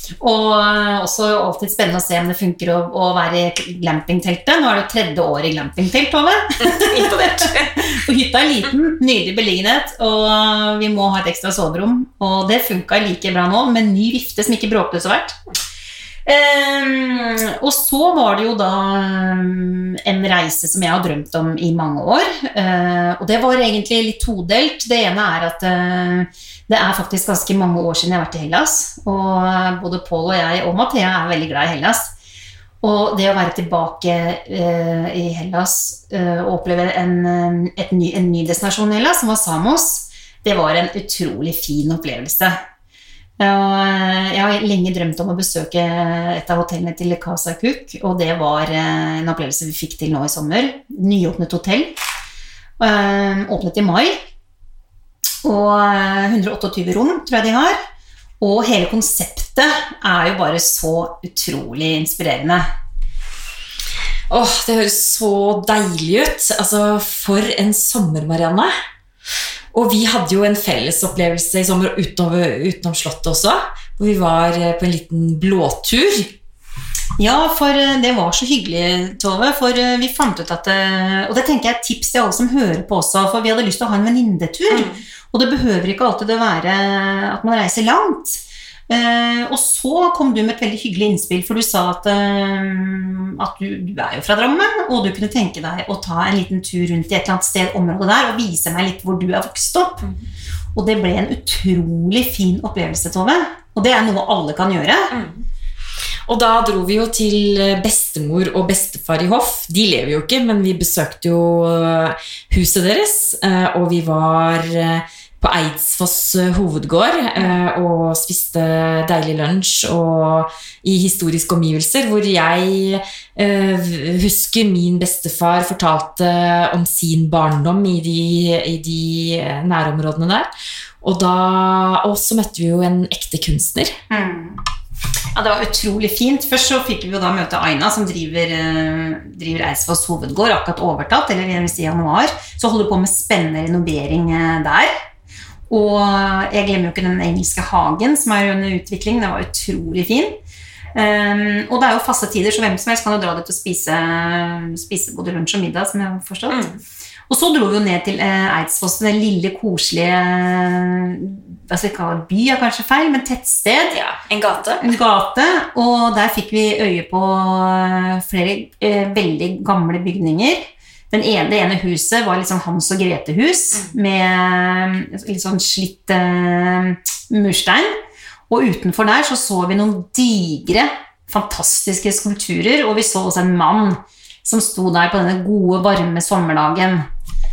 og også alltid spennende å se om det funker å, å være i glampingteltet. Nå er det jo tredje år i glampingtelt, Tove. Og hytta er liten, nydelig beliggenhet, og vi må ha et ekstra soverom. Og det funka like bra nå, med ny vifte som ikke bråkte så fælt. Ehm, og så var det jo da ehm, en reise som jeg har drømt om i mange år. Eh, og det var egentlig litt todelt. Det ene er at eh, det er faktisk ganske mange år siden jeg har vært i Hellas. Og både Pål og jeg og Mathea er veldig glad i Hellas. Og det å være tilbake eh, i Hellas eh, og oppleve en, eh, ny, en ny destinasjon i Hellas, som var Samos, det var en utrolig fin opplevelse. Eh, jeg har lenge drømt om å besøke et av hotellene til Casa Cook, og det var eh, en opplevelse vi fikk til nå i sommer. Nyåpnet hotell. Eh, Åpnet i mai. Og eh, 128 rom tror jeg de har. Og hele konseptet er jo bare så utrolig inspirerende. Åh, det høres så deilig ut. Altså, for en sommer, Marianne. Og vi hadde jo en fellesopplevelse i sommer utenom, utenom Slottet også. Hvor vi var eh, på en liten blåtur. Ja, for eh, det var så hyggelig, Tove. For eh, vi fant ut at Og det tenker jeg er et tips til alle som hører på også, for vi hadde lyst til å ha en venninnetur. Og det behøver ikke alltid å være at man reiser langt. Eh, og så kom du med et veldig hyggelig innspill, for du sa at, eh, at du, du er jo fra Drammen, og du kunne tenke deg å ta en liten tur rundt i et eller annet sted området der og vise meg litt hvor du er vokst opp. Og det ble en utrolig fin opplevelse, Tove. Og det er noe alle kan gjøre. Og da dro vi jo til eh, bestemor og bestefar i hoff. De lever jo ikke, men vi besøkte jo huset deres. Og vi var på Eidsfoss eh, hovedgård eh, og spiste deilig lunsj og i historiske omgivelser, hvor jeg eh, husker min bestefar fortalte om sin barndom i de, i de eh, nærområdene der. Og så møtte vi jo en ekte kunstner. Ja, Det var utrolig fint. Først så fikk vi jo da møte Aina, som driver, eh, driver Eidsfoss hovedgård, akkurat overtatt, eller i januar. Så holder på med spennende renovering eh, der. Og jeg glemmer jo ikke den engelske hagen som er under utvikling. Den var utrolig fin. Um, og det er jo faste tider, så hvem som helst kan jo dra dit og spise, spise både lunsj og middag. som jeg har forstått. Og så dro vi jo ned til eh, Eidsfoss, den lille, koselige hva skal vi kalle by er kanskje feil, men tettsted. En gate. En gate, og der fikk vi øye på eh, flere eh, veldig gamle bygninger. Den ene, Det ene huset var sånn Hans og Grete-hus med litt sånn slitt uh, murstein. Og utenfor der så så vi noen digre, fantastiske skulpturer, og vi så også en mann som sto der på denne gode, varme sommerdagen.